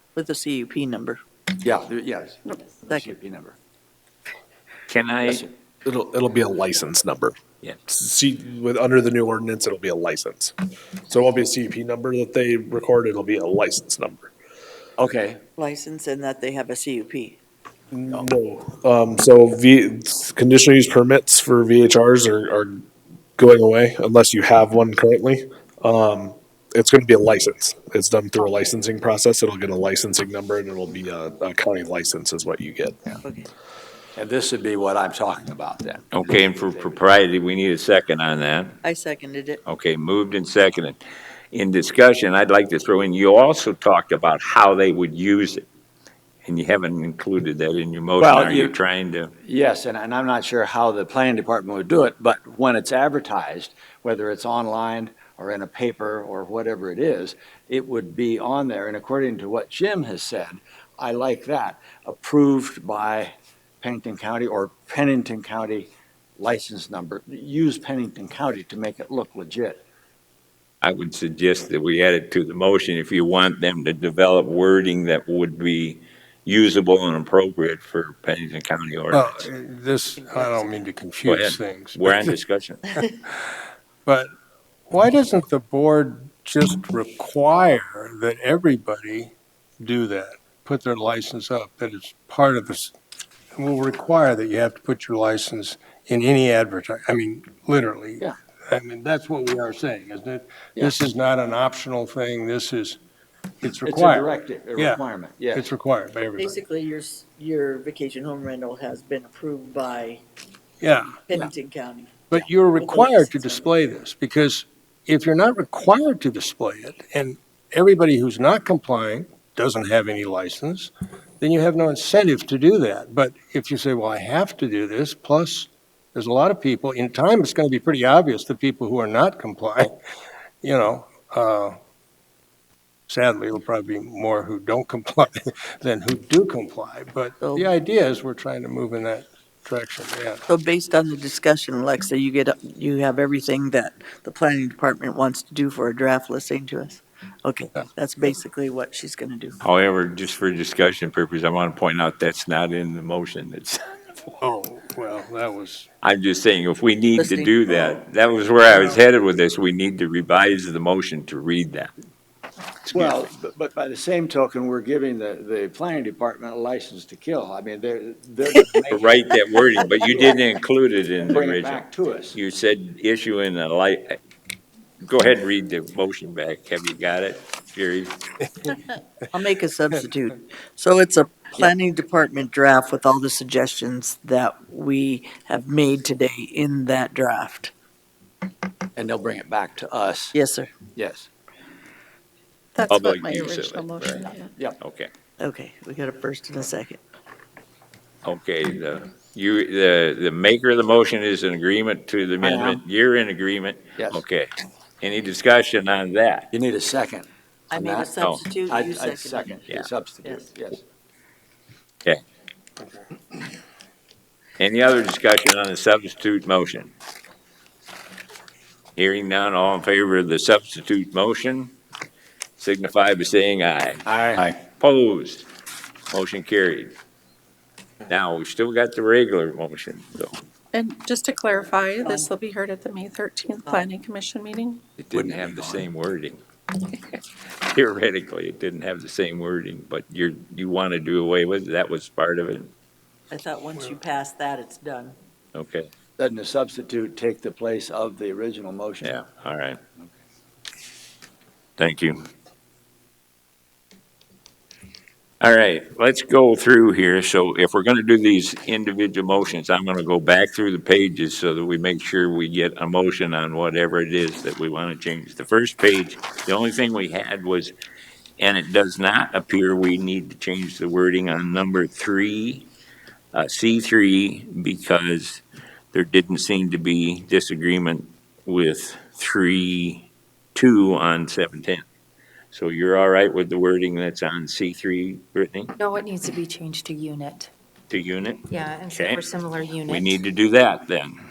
with the CUP number. Yeah, there- yes. Second. CUP number. Can I, Yes, sir. It'll, it'll be a license number. Yeah. See, with, under the new ordinance, it'll be a license. So it won't be a CUP number that they record, it'll be a license number. Okay, License and that they have a CUP. No, um, so V, conditional use permits for VHRs are, are going away unless you have one currently. Um, it's gonna be a license. It's done through a licensing process. It'll get a licensing number and it'll be a, a county license is what you get. Okay. and this would be what I'm talking about then. okay, and for propriety, we need a second on that. I seconded it. Okay, moved and seconded. In discussion, I'd like to throw in, you also talked about how they would use it. And you haven't included that in your motion. Well, Are you you- trying to? Yes, and, and I'm not sure how the planning department would do it, but when it's advertised, whether it's online or in a paper or whatever it is, it would be on there. And according to what Jim has said, I like that, approved by Pennington County or Pennington County license number. Use Pennington County to make it look legit. I would suggest that we add it to the motion if you want them to develop wording that would be usable and appropriate for Pennington County Well, uh, ordinance. this, I don't mean to Go ahead. confuse things. We're in but- discussion. But why doesn't the board just require that everybody do that? Put their license up, that it's part of this, we'll require that you have to put your license in any advertise, I mean, literally. Yeah. I mean, that's what we are saying, isn't it? This is not an optional thing, this is, it's It's a required. directive, a Yeah. requirement, yes. It's required by everybody. Basically, your, s- your vacation home rental has been approved by Yeah. Pennington County. But you're With the required to license, right. display this, because if you're not required to display it, and everybody who's not complying doesn't have any license, then you have no incentive to do that. But if you say, well, I have to do this, plus, there's a lot of people, in time, it's gonna be pretty obvious, the people who are not complying, you know, uh, sadly, it'll probably be more who don't comply than who do comply. But So- the idea is we're trying to move in that direction, yeah. So based on the discussion, Alexa, you get, you have everything that the planning department wants to do for a draft listing to us? Okay, that's basically what she's gonna do. However, just for discussion purposes, I want to point out that's not in the motion. It's, Oh, well, that was. I'm just saying, if we need to Listening. do that, that was where I was headed with this. We need to revise the motion to read that. Well, but- but by the same token, we're giving the, the planning department a license to kill. I mean, they're, they're To Write that wording, but you didn't include it in the bringing it original. back to us. You said issuing a light, go ahead and read the motion back. Have you got it, Jerry? I'll make a substitute. So it's a planning department draft with all the suggestions that we have made today in that draft. And they'll bring it back to us, Yes, sir. yes. That's Public what my use of original it, motion is. Okay, Okay, we got a first and a second. okay, the, you, the, the maker of the motion is in agreement to the amendment. You're in agreement? Yes. Okay. Any discussion on that? You need a second. I On made a that? No. substitute, I- you I'd seconded. Yeah. Second, substitute, yes. Any other discussion on the substitute motion? Hearing none, all in favor of the substitute motion, signify by saying aye. Aye. Opposed, motion carried. Now, we still got the regular motion, though. And just to clarify, this will be heard at the May 13th Planning Commission meeting. It didn't have the same wording. Theoretically, it didn't have the same wording, but you're, you want to do away with, it. that was part of it, I thought once you pass that, it's done. okay, Doesn't the substitute take the place of the original motion? yeah, all right. Thank you. All right, let's go through here, so if we're going to do these individual motions, I'm going to go back through the pages so that we make sure we get a motion on whatever it is that we want to change. The first page, the only thing we had was And it does not appear we need to change the wording on number three, uh, C three, because there didn't seem to be disagreement with three, two on seven ten. So you're all right with the wording that's on C three, Brittany, No, it needs to be changed to unit. to unit? Yeah, and so Okay. for similar unit. We need to do that then.